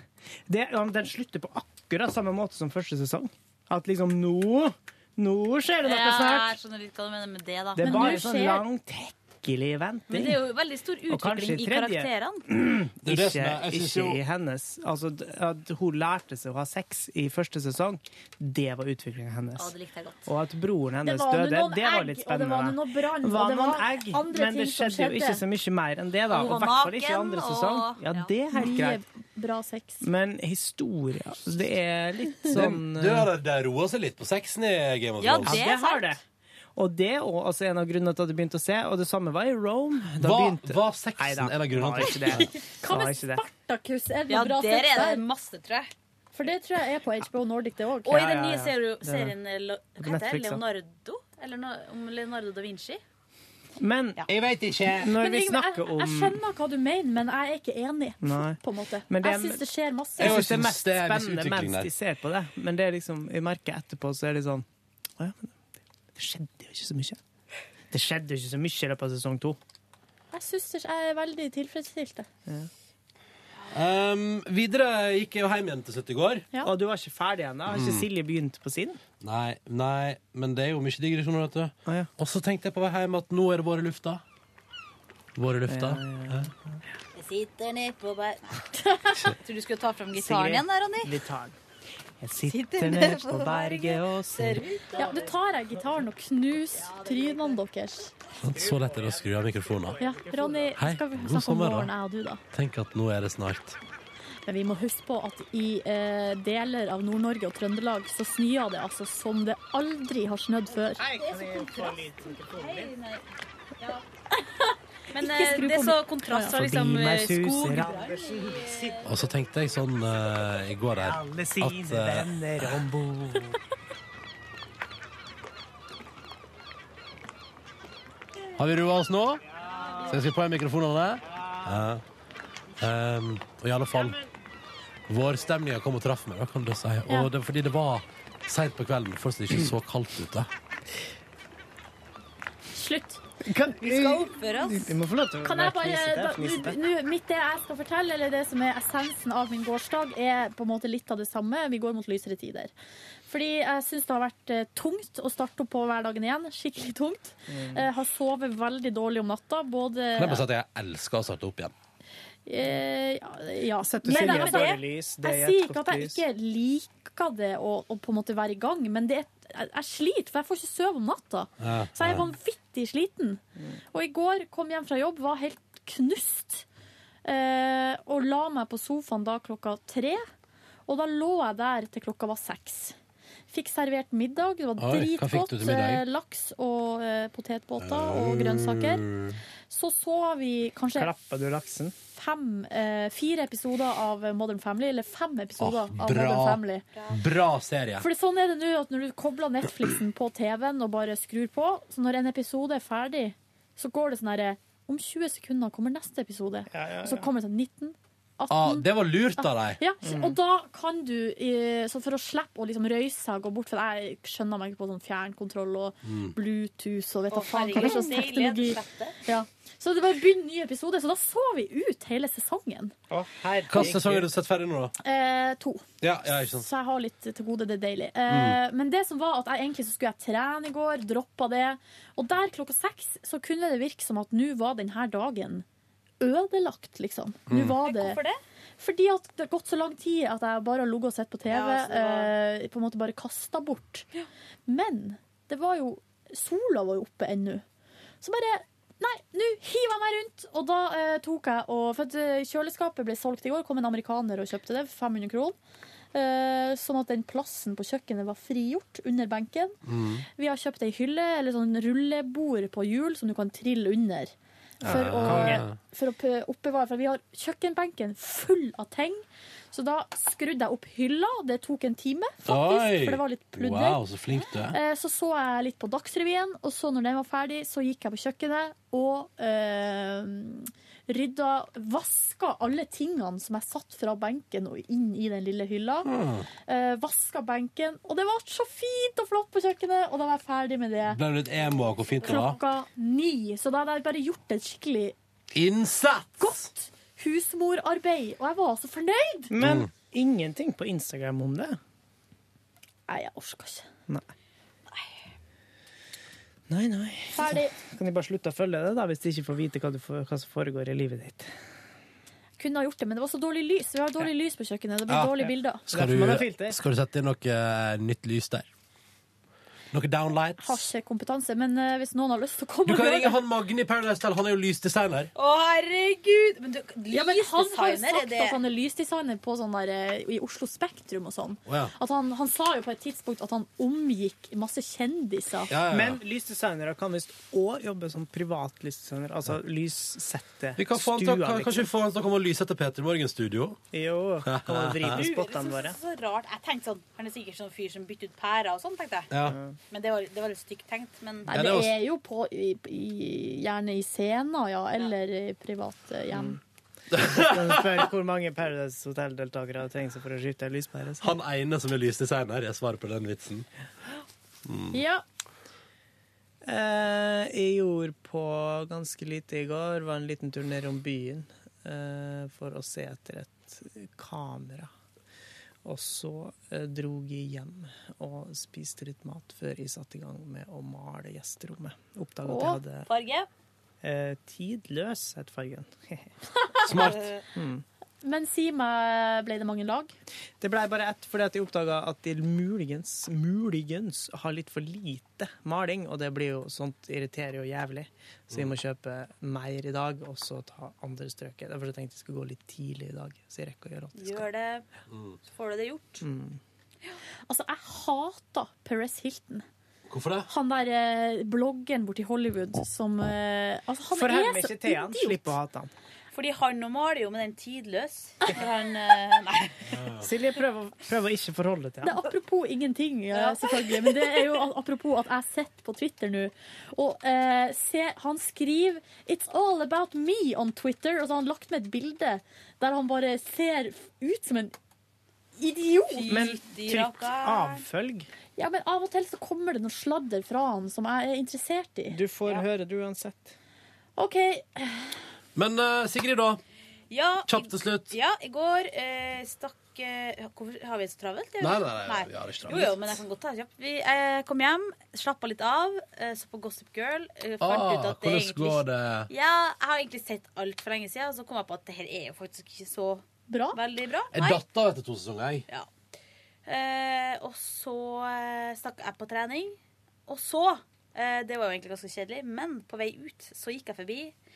Det, ja, men den slutter på akkurat samme måte som første sesong. At liksom nå Nå skjer det noe Ja, jeg snart! skjønner litt hva du mener med det, da. Det er Men, bare nå sånn skjer- langt, tekkelig venting. men det er jo veldig stor kanskje utvikling i tredje. karakterene. Det er jo det som ikke, er, jeg synes ikke jo i hennes Altså, d- at hun lærte seg å ha sex i første sesong, det var utviklingen hennes. Ja, det likte jeg godt. Og at broren Det hennes var nå døde, noen det var egg, litt og det var nå spennende. noe brann, Det Mm. og var det noen var egg, andre men det ting som skjedde jo ikke så skjedde. mye mer enn det, da. Og Og hun i var hvert fall ikke i naken, andre og- sesong. Ja, ja. det er helt greit. Mye bra sex. Men historie altså, Det er litt det, sånn det, det- det roer seg litt på sexen i Game of Ja, Thrones. Ja, Det det er sant. har det. Og det er også altså, en av grunnene til at du begynte å se, og det samme var i Rome. Da Hva begynte var sexen Nei da, en av grunnene var til ikke det. Hva Var med ikke det. Spartakus? Er det Ja, noe bra der sex er det der? masse, tror jeg. For det tror jeg er på HBO Nordic, det òg. Og i Ja, ja, den nye ja. serio- Det er det. serien eh, Lo- Hva heter det? Netflix, ja. Leonardo? Eller no, om Leonardo da Vinci? Men Jeg veit ikke. når Men vi Yngve, jeg, snakker om jeg skjønner hva du mener, men jeg er ikke enig. Nei. På en måte. Men det- jeg syns det skjer masse. Jeg Jeg syns det er synes mest det er en viss spennende utvikling mens der. de ser på det. Men det er liksom, jeg merker etterpå, så er det sånn Å ja, men det skjedde jo ikke så mye. Det skjedde jo ikke så mye i løpet av sesong to. Jeg, synes det, jeg er veldig tilfredsstilt. jeg. Um, videre gikk jeg jo hjem igjen til 70 i går. Ja. Og du var ikke ferdig ennå? Har ikke Silje begynt på sin? Nei, nei, men det er jo mye digresjoner, vet du. Å ja. Og så tenkte jeg på vei hjem at nå er det vår i lufta. Vår i lufta. Jeg sitter ned på bær... Tror du skulle ta fram gitaren Sigrid. igjen der, Ronny? Vi tar den. Jeg sitter ned på berget og ser Ja, nå tar jeg gitaren og knuser trynene deres. Sånn, Så lett er det å skru av mikrofonen. Ja, Ronny, Hei, skal vi god snakke om sommer, da. våren, jeg og du, da? Tenk at nå er det snart. Men vi må huske på at i eh, deler av Nord-Norge og Trøndelag så snør det altså som det aldri har snødd før. Hei, kan jeg få litt Men Ikke eh, skru det på er så kontrast fra liksom Forbi eh, meg skog suser Andersen, sitter Og så tenkte jeg sånn eh, i går her alle at sine eh, venner om bord. Har vi roa oss nå? Skal jeg skru på igjen mikrofonene? Ja. Um, og i alle fall Vårstemninga kom og traff meg, da kan du si. Ja. Og det, var fordi det var seint på kvelden, fortsatt ikke så kaldt ute. Slutt. Vi skal opp. for oss. Vi må få lov til å Kan jeg være bare, da, fnisete, nu- fnisete. nu- mitt det jeg skal fortelle, eller det som er essensen av min gårsdag, er på en måte litt av det samme. Vi går mot lysere tider. Fordi jeg syns det har vært eh, tungt å starte opp på hverdagen igjen. Skikkelig tungt. Eh, har sovet veldig dårlig om natta. Både Kan jeg bare si at jeg elsker å starte opp igjen. Eh, ja, ja. Sett Men Silje det- i dårlig lys, det Jeg er sier et ikke godt at jeg lys. ikke liker det å, å på en måte være i gang, men det er, jeg, jeg sliter, for jeg får ikke sove om natta. Ja, Så jeg er vanvittig sliten. Og i går kom hjem fra jobb, var helt knust, eh, og la meg på sofaen da klokka tre. Og da lå jeg der til klokka var seks. Fikk servert middag, det var Oi, hva fikk dritgodt. du til middag? eh, Laks og eh, potetbåter og grønnsaker. Så så vi kanskje Klappa du laksen? fem, eh, fire episoder av Modern Family, eller fem episoder Åh, bra. av Modern Family. Bra serie. For det- sånn er det nå at når du kobler Netflixen på TV-en og bare skrur på, så når en episode er eh, ferdig, så går det sånn herre Om 20 sekunder kommer neste episode. Og så kommer det sånn 19, Ah, Mm. 18 det var lurt av deg. ja, og da kan du, eh, så for å slippe å liksom røyse seg og gå bort, for jeg skjønner meg ikke på sånn fjernkontroll og Mm. Bluetooth og vet da faen hva det er slags teknologi. Ja. Så det bare begynner en ny episode, så da så vi ut hele sesongen. Hvilken sesong har du sett ferdig nå, da? Eh, to. Ja, ja, ikke sant. Mm. Så jeg har litt til gode, det er deilig. Eh, Men det som var at jeg egentlig så skulle jeg trene i går, droppa det. Og der klokka seks så kunne det virke som at nå var denne dagen ødelagt, liksom. Nå Mm. var det Hvorfor det? Fordi at det har gått så lang tid at jeg bare har ligget og sett på TV. Ja, så det var- eh, på en måte bare kasta bort. Men det var jo Sola var jo oppe ennå. Så bare Nei, nå hiver jeg meg rundt! Og da eh, tok jeg og For at eh, kjøleskapet ble solgt i går, kom en amerikaner og kjøpte det for 500 kroner. Eh, sånn at den plassen på kjøkkenet var frigjort under benken. Mm. Vi har kjøpt ei hylle, eller sånn rullebord på hjul, som du kan trille under. For å, konge. for å p- oppbevare For vi har kjøkkenbenken full av ting. Så da skrudde jeg opp hylla. Det tok en time, faktisk, Oi. for det var litt pludder. Wow, så flink du er. Eh, Så så jeg litt på Dagsrevyen, og så når den var ferdig, så gikk jeg på kjøkkenet og eh, rydda Vaska alle tingene som jeg satt fra benken og inn i den lille hylla. Hmm. Eh, vaska benken, og det var så fint og flott på kjøkkenet, og da var jeg ferdig med det. Ble du litt emo av hvor fint det var? Klokka ni. Så da hadde jeg bare gjort et skikkelig Innsats! husmorarbeid, og jeg var så fornøyd! Men ingenting på Instagram om det. Nei, jeg orka ikke. Nei, nei. Ferdig. Kan de bare slutte å følge det, da, hvis de ikke får vite hva, du får, hva som foregår i livet ditt? Kunne ha gjort det, men det var så dårlig lys. Vi har dårlig lys på kjøkkenet. Det blir Ja. dårlige bilder. Skal Derfor man har du, filter. skal du sette inn noe eh, nytt lys der? Noe downlights? har ikke kompetanse, men eh, hvis noen har lyst til å komme Du kan og ringe gjøre det han Magne i Paradise Tell, han er jo lysdesigner. Å, herregud! Men du, ja, men Han har jo lysdesigner, er sagt det at han er lysdesigner på sånn der, eh, i Oslo Spektrum og sånn. Å, ja. At han, han sa jo på et tidspunkt at han omgikk masse kjendiser. Ja, ja, ja. Men lysdesignere kan visst òg jobbe som privatlysdesigner. Altså lyssette vi kan få han til, å- kan, kanskje liksom. vi får han til å komme og lyse etter Peter Morgens studio? Jo, kan man vri på Du, spottene det er våre. så, så rart. Jeg tenkte sånn, Han er sikkert sånn fyr som bytter ut pærer og sånn, tenkte jeg. Ja. Men det var, det var litt stygt tenkt. Men Nei, Ja, det det er også- er jo på, i, i, gjerne i scener, ja, eller i private hjem. Kan du spørre hvor mange Paradise Hotel-deltakere trengs for å skifte lyspære? så- Han ene som er lysdesigner, jeg svarer på den vitsen. Mm. Ja, Eh, jeg gjorde på ganske lite i går. Var en liten tur ned om byen eh, for å se etter et kamera. Og så eh, dro jeg hjem og spiste litt mat før jeg satte i gang med å male gjesterommet. Oppdaga at jeg Å. hadde farge? eh, tidløs, het fargen. Smart. eh, men si meg, ble det mange lag? Det blei bare ett fordi at jeg oppdaga at de muligens, muligens har litt for lite maling, og det blir jo sånt irriterer jo jævlig. Så vi må kjøpe mer i dag, og så ta andre strøket. Derfor så tenkte jeg skulle gå litt tidlig i dag, så jeg rekker å gjøre alt jeg skal. Gjør det, Mm. så får du det gjort. Altså, jeg hata Perez Hilton. Hvorfor det? Han der eh, bloggeren borti Hollywood som eh, altså, Han Forhør er meg så ikke til han. idiot! Slipp å hate han. Fordi han nå maler jo med den tidløs. For han, eh, nei. Silje, prøv å, prøv å ikke forholde deg Det til er han. apropos ingenting, eh, selvfølgelig. Men det er jo apropos at jeg sitter på Twitter nå og eh, ser Han skriver 'It's all about me' on Twitter, og så har han lagt med et bilde der han bare ser f- ut som en idiot. Men Fytti trykk rakkeren. avfølg. Ja, men av og til så kommer det noe sladder fra han som jeg er interessert i. Du får høre det uansett. OK, Men eh, Sigrid, da. Ja, i- Kjapt til slutt. Ja, i går eh, stakk eh, Hvorfor har vi det så travelt? Nei, nei, nei, vi har det ikke travelt. Jo, jo, men jeg kan godt ta det kjapt. Vi eh, kom hjem, slappa litt av, eh, så på Gossip Girl. Eh, fant ut Ah, at det hvordan egentlig går det? Ja, jeg har egentlig sett alt for lenge siden, og så kom jeg på at det her er jo faktisk ikke så bra. veldig bra. Jeg datt av etter to sesonger, jeg. Ja. Eh, og så eh, stakk jeg på trening. Og så eh, Det var jo egentlig ganske kjedelig, men på vei ut så gikk jeg forbi